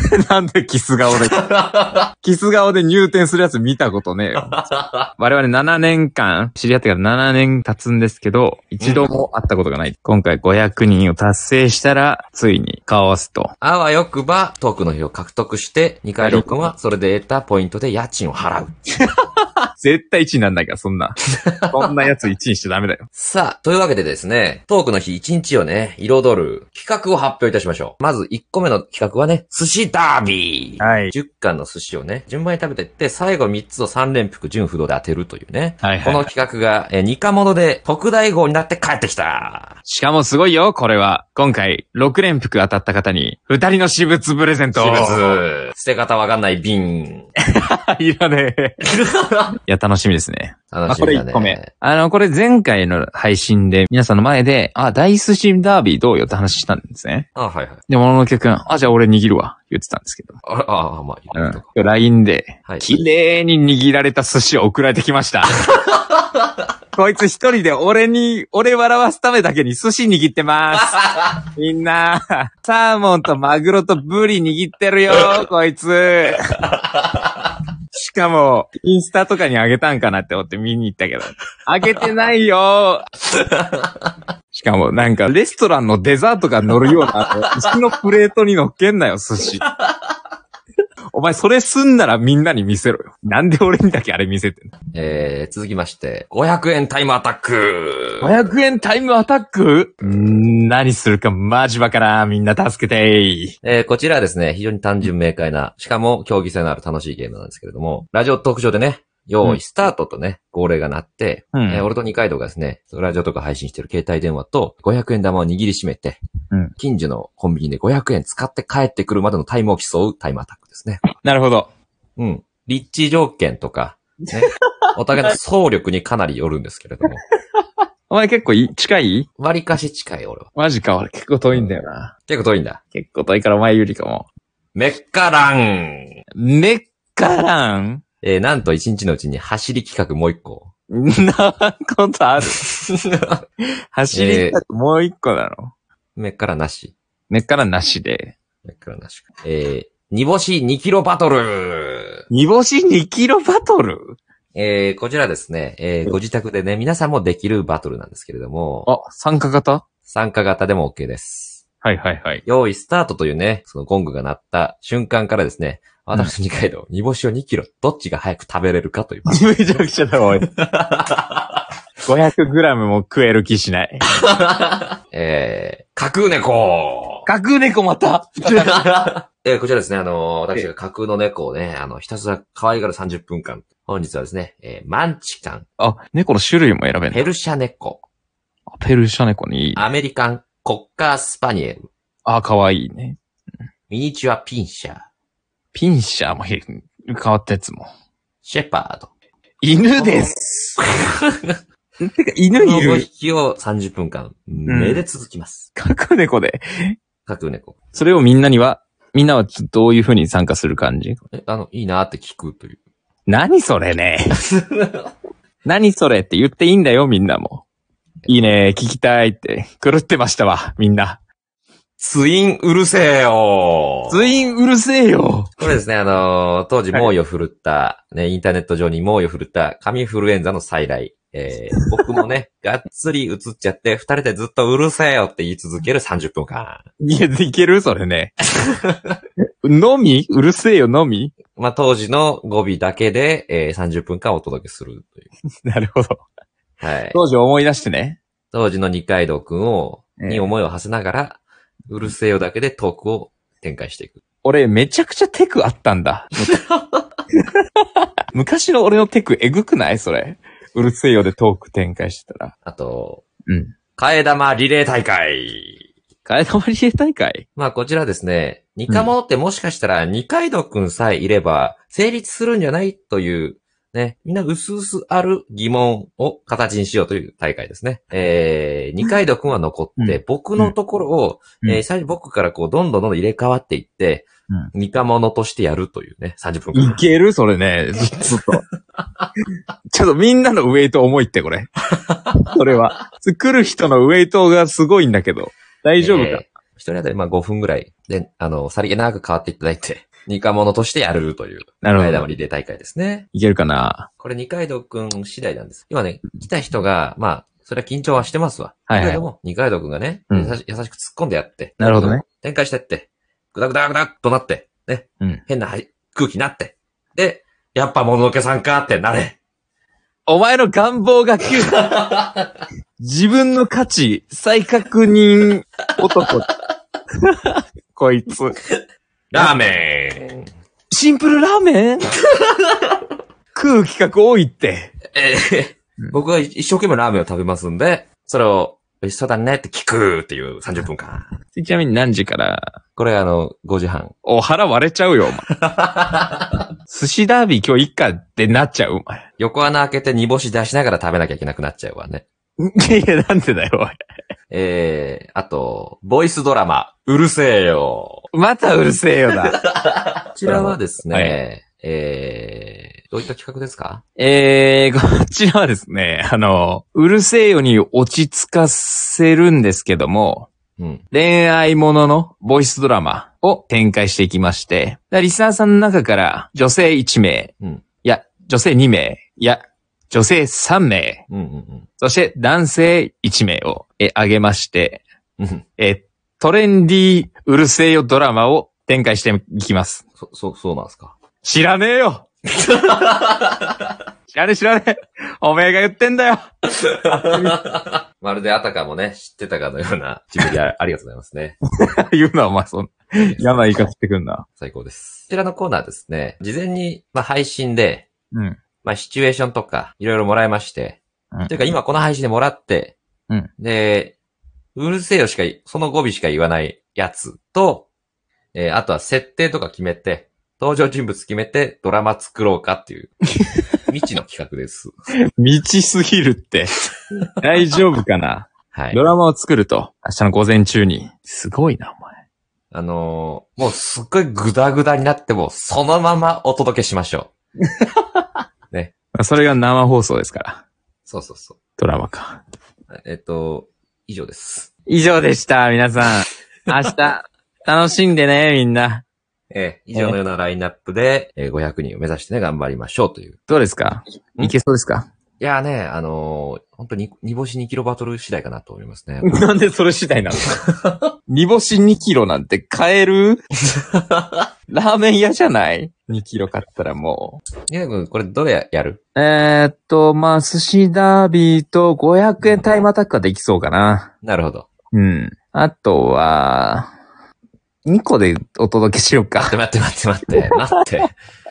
なんでキス顔で、 キス顔で入店するやつ見たことねえよ。我々7年間、知り合ってから7年経つんですけど、一度も会ったことがない。今回500人を達成したら、ついに顔合わすと。あわよくば、トークの日を獲得して、二階堂くんはそれで得たポイントで家賃を払う。絶対1になんないから、そん な。そんなやつ1にしちゃダメだよ。さあ、というわけでですね、トークの日一日をね、彩る企画を発表いたしましょう。まず1個目の企画はね、寿司ダービー。はい10巻の寿司をね、順番に食べていって、最後3つを3連服順不動で当てるというね。はいこの企画が、えー、ニカモノで特大号になって帰ってきた。しかもすごいよ、これは。今回、6連服当たった方に、2人の私物プレゼント。物。捨て方わかんない瓶。 いらねえ。いや、楽しみですね。楽しこみれだ1ね。個目。あの、これ前回の配信で皆さんの前で、あ、ダイスシーダービーどうよって話したんですね。あ、はいはい。で、もののけくん、あ、じゃあ俺握るわ、言ってたんですけど。あ、ああ、まあ、ういいんとか。。今日 LINE では、い綺麗に握られた寿司を送られてきま した。こいつ一人で俺に、俺笑わすためだけに寿司握ってます。 みんな、サーモンとマグロとブリ握ってるよ、こい つ。しかも、インスタとかにあげたんかなって思って見に行ったけど、あげてない よ。しかも、なんか、レストランのデザートが乗るよう な、うちのプレートに乗っけんなよ、寿司。お前、それすんならみんなに見せろよ。なんで俺にだけあれ見せてんのえー、続きまして、500円タイムアタック。 500円タイムアタックうーん何するかマジわからん。みんな助けて。えー、こちらはですね、非常に単純明快な、しかも競技性のある楽しいゲームなんですけれども、ラジオ特上でね、用意スタートとね、号令が鳴って、うんえー俺と二階堂がですね、ラジオとか配信してる携帯電話と500円玉を握りしめて、うん近所のコンビニで500円使って帰ってくるまでのタイムを競うタイムアタックですね。なるほど。うん。立地条件とか、 ね、お互いの総力にかなりよるんですけれども、お前結構い近い割かし近い俺は。マジか、俺結構遠いんだよな。結構遠いんだ。結構遠いからお前有利かも。メッカランめっからんえー、なんと一日のうちに走り企画もう一 個。なことある。 走りたくもう一個だろ。目からなし。めっからなしで。目からなしか。えー、煮干し2キロバトル煮干し2キロバトルえー、こちらですね、えー、ご自宅でね、皆さんもできるバトルなんですけれども、あ、参加型参加型でも OK です。はいはいはい。用意スタートというね、そのゴングが鳴った瞬間からですね、ん私と二階堂、煮干しを2キロ、どっちが早く食べれるかという。めちゃくちゃだ、おい。500グラムも食える気しない。えー、架空猫架空猫また えーこちらですね、あのー私が架空の猫をね、あの、ひたすら可愛がる30分間。本日はですね、えーマンチカン、あ、猫の種類も選べんのペルシャ猫、ペルシャ猫にいい。アメリカン、コッカースパニエル、あ、かわいいね。ミニチュアピンシャー、ピンシャーもいい変わったやつも。シェパード。犬です。てか、犬こいの 5る。匹を30分間、目で続きます。架空猫で。架空猫。それをみんなには、みんなはちょっとどういう風に参加する感じえ、あの、いいなって聞くという。何それ ね。何それって言っていいんだよ、みんなも。いいね、聞きたいって。狂ってましたわ、みんな。ツインうるせえよ全員うるせえよ。これですね、あのー当時猛威を振るった、ね、インターネット上に猛威を振るった、神フルエンザの再来。え ー、僕もね、がっつり映っちゃって、二人でずっとうるせえよって言い続ける30分間。いや、いけるそれね。のみうるせえよ、のみまあ、当時の語尾だけで、えー、30分間お届けするという。なるほど。はい。当時を思い出してね。当時の二階堂くんを、ええに思いを馳せながら、うるせえよだけでトークを展開していく。俺、めちゃくちゃテクあったんだ。 昔の俺のテク、えぐくないそれ。うるせえよでトーク展開してたら。あと、うん。替え玉リレー大会。替え玉リレー大会まあ、こちらですね、ニカモってもしかしたら二階堂くんさえいれば成立するんじゃないというね、みんな薄々ある疑問を形にしようという大会ですね。えー、二階堂くんは残って、う僕のところを、うんえー最初僕からこう、どんどんどんどん入れ替わっていって、二科物としてやるというね、30分い間。けるそれね。ずっと。ちょっとみんなのウェイト重いって、これ。それは。来る人のウェイトがすごいんだけど。大丈夫えーか、一人当たりまあ5分ぐらいで、あの、さりげなく変わっていただいて、二科物としてやるという、なるほ前ど倒。りで大会ですね。いけるかなこれ二階堂くん次第なんです。今ね、来た人が、まあ、それは緊張はしてますわ。はいはいだけども、二階堂くんがね、うん優し優しく突っ込んでやって。なるほどね。展開してって、ぐだぐだぐだっとなって、ね。うん変なはい空気になって。で、やっぱもののけさんかってなれ。お前の願望が急自分の価値、再確認男。 こいつ。ラーメン。シンプルラーメン食う企画多いって。えーうん 僕は一生懸命ラーメンを食べますんで、それを、美味しそうだねって聞くっていう30分 間。ちなみに何時からこれあの、5時半。お腹割れちゃうよ、お前。寿司ダービー今日一家ってなっちゃう、お前。横穴開けて煮干し出しながら食べなきゃいけなくなっちゃうわね。いやいや、なんでだよ、おいえー、あと、ボイスドラマ、うるせえよ。またうるせえよだ。こちらはですね、はいえー、どういった企画ですかえー、こちらはですね、あの、うるせえよに落ち着かせるんですけども、うん。恋愛もののボイスドラマを展開していきまして、でリスナーさんの中から女性1名、うんいや、女性2名、いや、女性3名、うんうんそして男性1名をえ挙げまして、うんうん。えトレンディーうるせえよドラマを展開していきます。そ、そう、そうなんです か。知らねえよ 知らねえ知らねえおめえが言ってんだよまるであたかもね、知ってたかのような、ジブリ あありがとうございますね。言うな、お前そんな。嫌な言い方してくんな。最高です。こちらのコーナーですね、事前に、まあ、配信で、うん。まあ、シチュエーションとか、いろいろもらいまして、うんというか今この配信でもらって、うんで、うるせえよしか、その語尾しか言わないやつと、えーあとは設定とか決めて、登場人物決めてドラマ作ろうかって いう、未知の企画です。道すぎる って。大丈夫かなはいド。ラマを作ると、明日の午前中に。すごいな、お前。あのーもうすっごいグダグダになっても、そのままお届けしましょう。それが生放送ですから。そうそうそドラマか。う。えっと、以上です。以上でした、皆さん。明 日、楽しんでね、みんな。えー以上のようなラインナップで、えー500人を目指してね、頑張りましょうという。どうですかんいけそうですかいやーね、あのー、本当に、煮干し2キロバトル次第かなと思いますね。なんでそれ次第なの 煮干し2キロなんて買え るラーメン屋じゃない ?2 キロ買ったらもう。ニャ君、これどれやるえー、っと、まあ、寿司ダービーと500円タイムアタックができそうかな。なるほど。うん。あとは、2個でお届けしようか。待って待って待って待って。待って。